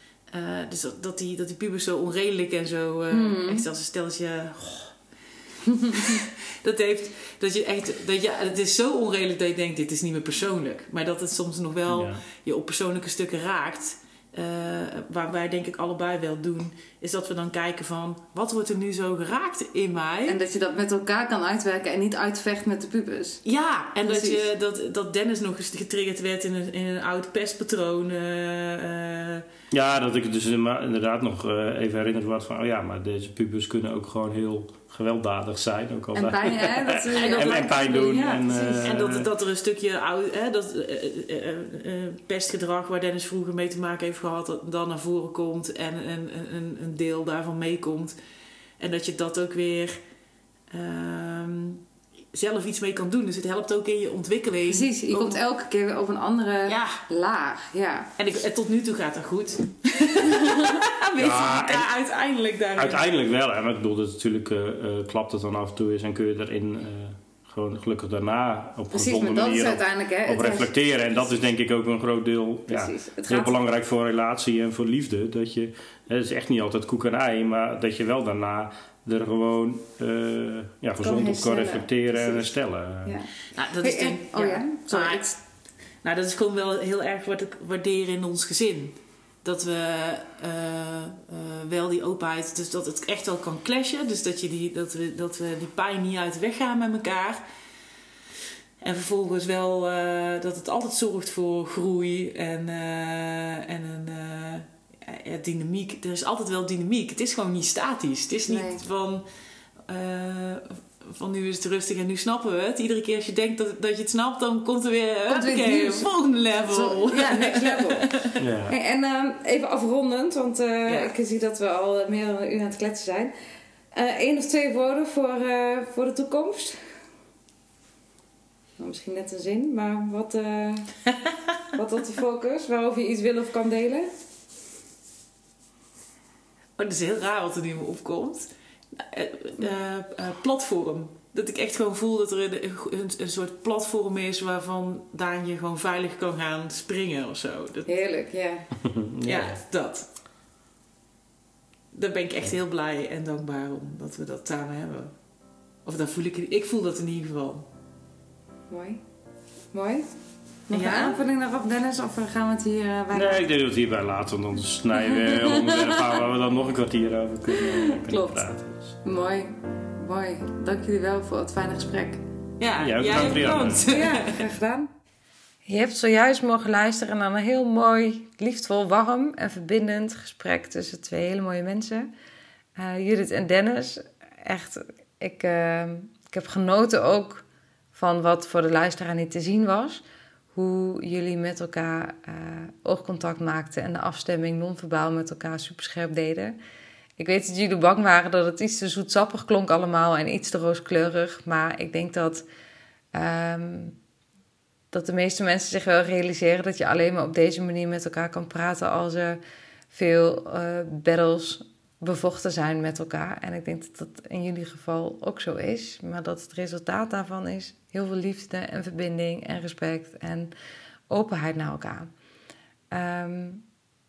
Eh, dus dat, dat, die, dat die pubers zo onredelijk en zo. eh, Hmm. Echt als een steltje. dat heeft. Dat je echt. Dat je, het is zo onredelijk dat je denkt: dit is niet meer persoonlijk. Maar dat het soms nog wel Ja. je op persoonlijke stukken raakt. Eh, waar wij denk ik allebei wel doen, is dat we dan kijken van wat wordt er nu zo geraakt in mij? En dat je dat met elkaar kan uitwerken en niet uitvecht met de pubers. Ja, en dat, je, dat, dat Dennis nog eens getriggerd werd in een, in een oud pestpatroon. eh, eh, Ja, dat ik het dus inderdaad nog eh, even herinnerd word van, oh ja, maar deze pubers kunnen ook gewoon heel gewelddadig zijn. Ook al En pijn, hè? Dat, En en, dat- en, en pijn doen. Ja, en, en dat, dat er een stukje oud, hè, dat, pestgedrag waar Dennis vroeger mee te maken heeft gehad, dat dan naar voren komt en een, een, een- een deel daarvan meekomt. En dat je dat ook weer ehm, zelf iets mee kan doen. Dus het helpt ook in je ontwikkeling. Precies, je Om- komt elke keer weer op een andere Ja, laag. Ja. en, ik, en tot nu toe gaat dat goed. Weet Ja, je, daar uiteindelijk daarin. Uiteindelijk wel, hè, maar ik bedoel, dat natuurlijk eh, eh, klapt het dan af en toe eens en kun je erin eh, gewoon gelukkig daarna op een Precies, gezonde maar dat is manier op, uiteindelijk... Hè, op het is- reflecteren. En dat is denk ik ook een groot deel, ja, Precies. Het heel gaat belangrijk voor relatie en voor liefde. Dat je, hè, het is echt niet altijd koek en ei, maar dat je wel daarna er gewoon eh, ja, gezond op kan reflecteren en herstellen. Ja. Nou, dat is en- denk, oh ja, sorry. Nou, dat is gewoon wel heel erg wat ik waardeer in ons gezin. Dat we eh, eh, wel die openheid, dus dat het echt wel kan clashen. Dus dat, je die, dat, we, dat we die pijn niet uit de weg gaan met elkaar. En vervolgens wel eh, dat het altijd zorgt voor groei en, en een ja, dynamiek. Er is altijd wel dynamiek. Het is gewoon niet statisch. Het is niet Nee. van, van nu is het rustig en nu snappen we het. Iedere keer als je denkt dat, dat je het snapt, dan komt er weer, Komt weer oké, nieuws. volgende level. Zo, ja, next level. Ja. Hey, en ehm, even afrondend, want eh, Ja. ik zie dat we al meer dan een uur aan het kletsen zijn. Eén of twee woorden voor, eh, voor de toekomst? Nou, misschien net een zin, maar wat, eh wat tot de focus? Waarover je iets wil of kan delen? Oh, dat is heel raar wat er nu me opkomt. Eh, eh, eh, platform. Dat ik echt gewoon voel dat er een, een, een soort platform is waarvan Daan je gewoon veilig kan gaan springen of zo. Dat, Heerlijk, ja. ja. dat. Daar ben ik echt heel blij en dankbaar om dat we dat samen hebben. Of daar voel ik, ik voel dat in ieder geval. Mooi. Mooi. Nog Ja? een aanvulling daarop, Dennis? Of gaan we het hier eh, bij Nee, ik denk dat we het hierbij laten, want dan snijden we een onderwerp aan waar we dan nog een kwartier over kunnen, kunnen Klopt. praten. Dus. Mooi. Mooi. Dank jullie wel voor het fijne gesprek. Ja, Ja, ook jij bedankt, bedankt. Ja, graag gedaan. Je hebt zojuist mogen luisteren naar een heel mooi, liefdevol, warm en verbindend gesprek tussen twee hele mooie mensen. Eh, Judith en Dennis. Echt, ik, eh, ik heb genoten ook van wat voor de luisteraar niet te zien was. Hoe jullie met elkaar uh, oogcontact maakten en de afstemming non-verbaal met elkaar superscherp deden. Ik weet dat jullie bang waren dat het iets te zoetsappig klonk allemaal en iets te rooskleurig. Maar ik denk dat, ehm, dat de meeste mensen zich wel realiseren dat je alleen maar op deze manier met elkaar kan praten als er veel uh, battles bevochten zijn met elkaar. En ik denk dat dat in jullie geval ook zo is. Maar dat het resultaat daarvan is heel veel liefde en verbinding en respect en openheid naar elkaar. Ehm,